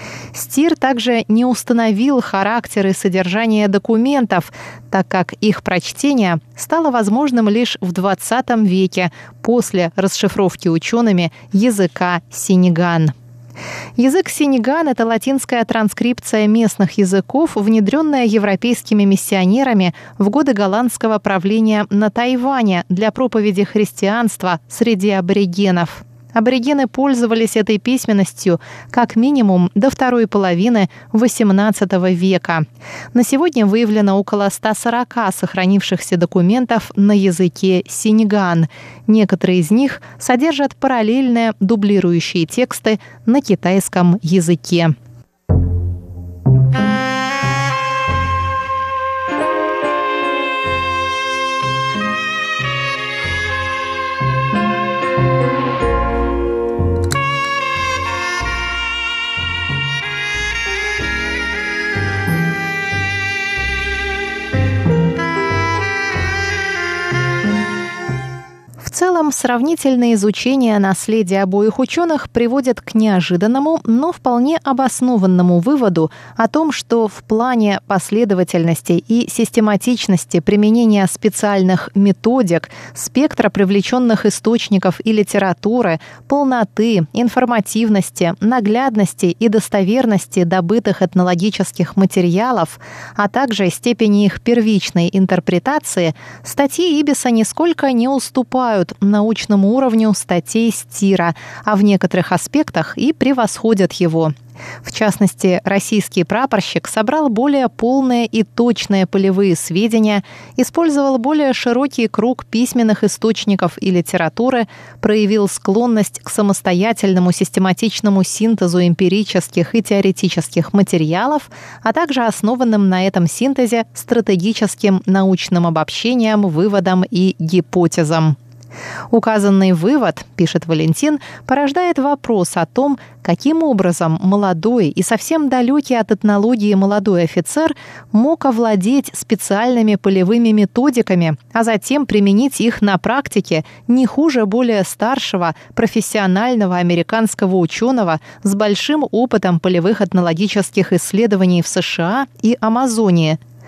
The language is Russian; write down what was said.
Стир также не установил характер и содержание документов, так как их прочтение стало возможным лишь в XX веке после расшифровки учеными языка синеган. Язык синеган – это латинская транскрипция местных языков, внедренная европейскими миссионерами в годы голландского правления на Тайване для проповеди христианства среди аборигенов. Аборигены пользовались этой письменностью как минимум до второй половины XVIII века. На сегодня выявлено около 140 сохранившихся документов на языке синьган. Некоторые из них содержат параллельные дублирующие тексты на китайском языке. Сравнительное изучение наследия обоих ученых приводит к неожиданному, но вполне обоснованному выводу о том, что в плане последовательности и систематичности применения специальных методик, спектра привлеченных источников и литературы, полноты, информативности, наглядности и достоверности добытых этнологических материалов, а также степени их первичной интерпретации, статьи Ибиса нисколько не уступают научному уровню статей Стира, а в некоторых аспектах и превосходят его. В частности, российский прапорщик собрал более полные и точные полевые сведения, использовал более широкий круг письменных источников и литературы, проявил склонность к самостоятельному систематичному синтезу эмпирических и теоретических материалов, а также основанным на этом синтезе стратегическим научным обобщением, выводам и гипотезам. Указанный вывод, пишет Валентин, порождает вопрос о том, каким образом молодой и совсем далекий от этнологии молодой офицер мог овладеть специальными полевыми методиками, а затем применить их на практике не хуже более старшего профессионального американского ученого с большим опытом полевых этнологических исследований в США и Амазонии –